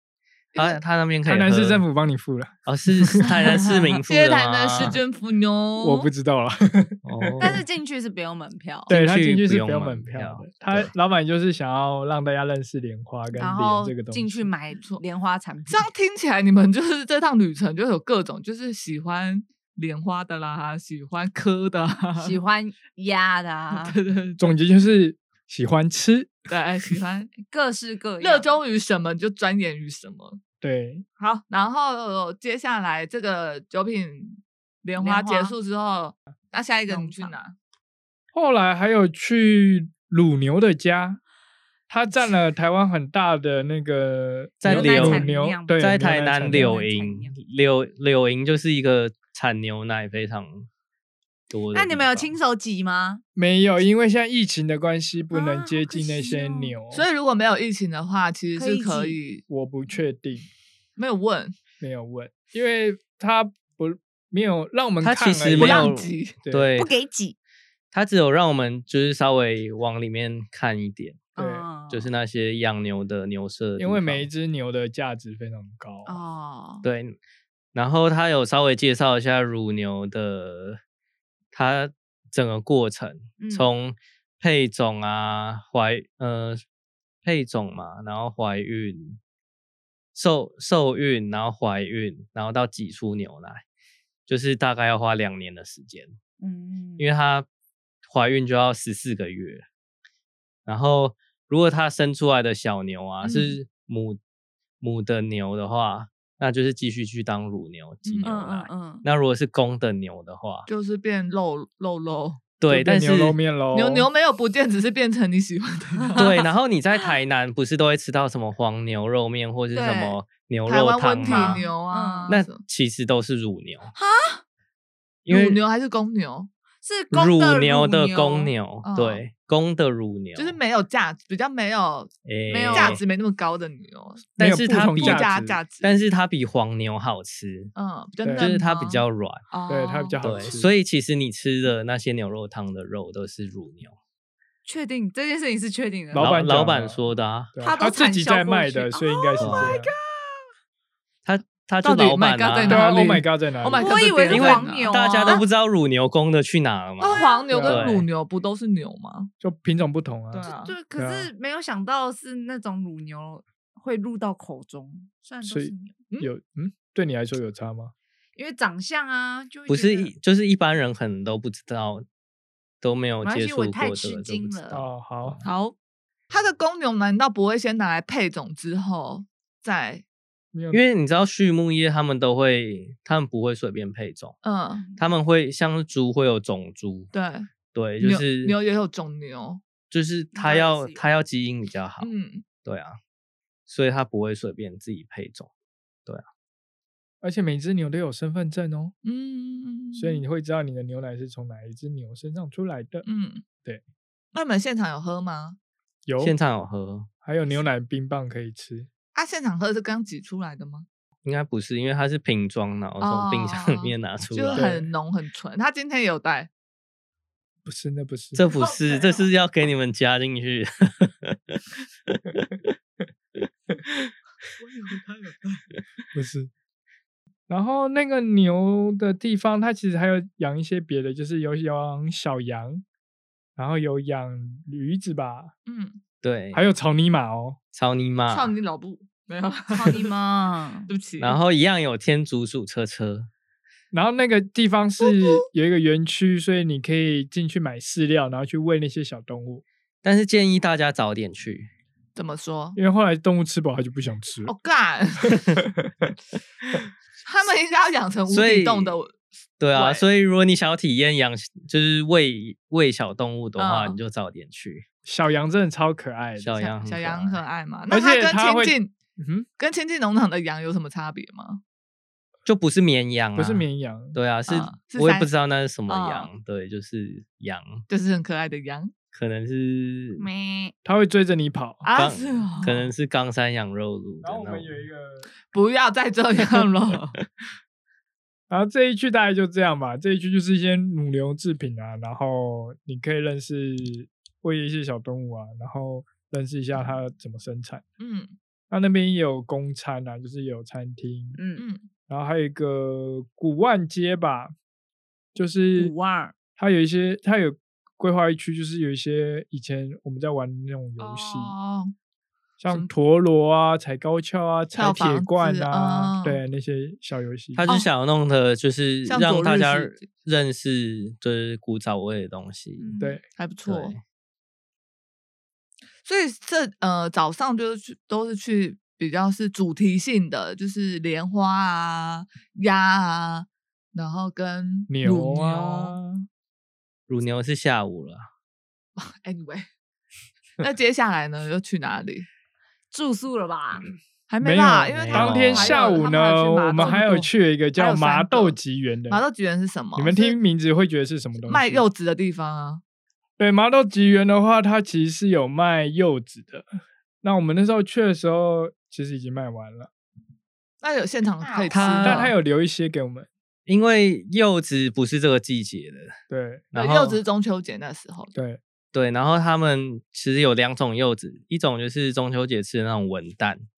他他那边可以喝。台南市政府帮你付了，哦，是是台南市民付谢谢的吗？台啊南市政府妞，我不知道了。哦。但是进去是不用门票，对他进去进去不是用不用门门票票的，他对老板就是想要让大家认识莲花跟然莲后这个东西。进去买莲花产品这， 样听起来，你们就是这趟旅程就有各种，就是喜欢莲花的啦，喜欢科的啊，，喜欢鸭的啊对对 对总结就是喜欢吃，对，喜欢各式各样，热衷于什么就钻研于什么。对，好，然后接下来这个九品莲花莲花结束之后，那下一个你农去场哪？后来还有去乳牛的家，它占了台湾很大的那个在牛柳乳牛产量，对，在牛台奶南产柳量营牛奶产，柳柳营就是一个产牛奶非常多的地那方。你们有亲手挤吗？没有，因为现在疫情的关系，不啊能好接可近那惜些哦牛，所以如果没有疫情的话，其实可以是可挤以我不确定，没有问，没有问，因为它不没有让我们它看其而实已不没让有挤对不，给挤，它只有让我们就是稍微往里面看一点，对嗯就是那些养牛的牛舍的地因为每一方只牛的价值非常高，哦，对，然后他有稍微介绍一下乳牛的它整个过程，嗯从配种啊怀呃配种嘛，然后怀孕。受受孕，然后怀孕，然后到挤出牛奶，就是大概要花两年的时间。嗯，因为她怀孕就要十四个月，然后如果她生出来的小牛啊、嗯是母母的牛的话，那就是继续去当乳牛挤嗯牛嗯奶。嗯嗯，那如果是公的牛的话，就是变肉肉肉对，就变但是牛肉面哦喽，牛牛没有不见，只是变成你喜欢 的。对，然后你在台南不是都会吃到什么黄牛肉面或是什对么牛台肉湾汤温体吗？牛啊，嗯那什么其实都是乳牛啊，因为乳牛还是公牛？是公的乳牛的公牛，牛嗯，对，公的乳牛就是没有价值，比较没有没没有价值，没那么高的牛，没但有是不它同比附价加值价值，但是它比黄牛好吃，嗯，比较嫩对吗，就是它比较软，哦，对它比较好对，吃所以其实你吃的那些牛肉汤的肉都是乳牛，确定这件事情是确定的。老板老讲板的说的啊，对他啊都他自产己销在过卖去的，所以应该是这 Oh 样 my。他他到是底老 my 板 god 在啊，对哪啊，Oh 里 my god，在哪里 Oh my god，我以为这是边因为黄牛啊，大家都不知道乳牛公的去哪了嘛。哦那黄牛对跟乳牛不都是牛吗？就品种不同对啊。啊，就对可啊是没有想到是那种乳牛会入到口中，虽然都所以是牛，有嗯，对你来说有差吗？因为长相啊，就会不觉得是一就是一般人可能都不知道，都没有没关接系触我过太这个，吃都不惊知了道。哦，好，好，它的公牛难道不会先拿来配种之后再没有因为你知道畜牧业他们都会，他们不会随便配种，嗯？他们会像是猪会有种猪，对，对，就牛是牛也有种牛，就是牛它也要是有它要基因比较好，嗯，对啊，所以它不会随便自己配种。而且每只牛都有身份证哦，嗯，所以你会知道你的牛奶是从哪一只牛身上出来的。嗯，对。那你们现场有喝吗？有，现场有喝，还有牛奶冰棒可以吃。啊，现场喝是刚挤出来的吗？应该不是，因为它是瓶装，然后从冰哦箱里面拿出就是来。很浓很纯。他今天也有带，不是，那不是，这不是，这是要给你们加 进去。不是。然后那个牛的地方，它其实还有养一些别的，就是有养小羊，然后有养驴子吧，嗯，对，还有草泥马哦。草泥马，操你老布，没有，操你妈！对不起。然后一样有天竺鼠车车，然后那个地方哦是有一个园区，所以你可以进去买饲料，然后去喂那些小动物。但是建议大家早点去。怎么说？因为后来动物吃饱，它就不想吃了。我 干，他们应该要养成无所底以洞的。对啊，对所以如果你想要体验养，就是喂喂小动物的话，嗯你就早点去。小小羊真的超可爱的，小羊很小可羊可爱爱嘛？那而且它它跟会亲近嗯哼，跟亲近农场的羊有什么差别吗？就不是绵羊、啊，不是。绵羊，对啊，是、嗯是我也山不知道那是什么嗯羊，对，就是羊，就是很可爱的羊可能是 没，它会追着 你跑。啊，冈是哦可能是冈山羊肉卤的哦然后我那们有一种。个，不要再这样了。然后这一区大概就这样吧。这一区就是一些乳牛制品啊，然后你可以认识喂一些小动物啊，然后认识一下它怎么生产。 嗯那那边也有公餐啊，就是有餐厅，嗯，嗯，然后还有一个古万街吧，就是五二它有一些，它有规划一区，就是有一些以前我们在玩的那种游戏，哦什像么陀螺啊、踩高跷啊、踩跳铁房罐子啊，嗯对那些小游戏。他就哦想弄的，就是像让昨大日家是认识就是古早味的东西。嗯对，还不错。对，所以这呃早上就是去都是去比较是主题性的，就是莲花啊、鸭啊，然后跟牛乳牛啊，乳牛是下午了， Anyway，那接下来呢又去哪里？住宿了吧？还没啦，有因为没他当们有天还下有午他们还去呢，麻我们豆还有豆去一个还叫有麻三豆个吉园的，麻豆菊园是什么？你们是听名字会觉得是什么东西？卖柚子的地方啊。对，麻豆吉园的话，它其实是有卖柚子的。那我们那时候去的时候，其实已经卖完了，那有现场可以吃它吗，但它有留一些给我们。因为柚子不是这个季节的，对然对后柚子是中秋节那时候的，对，对，然后他们其实有两种柚子，一种就是中秋节吃的那种文旦，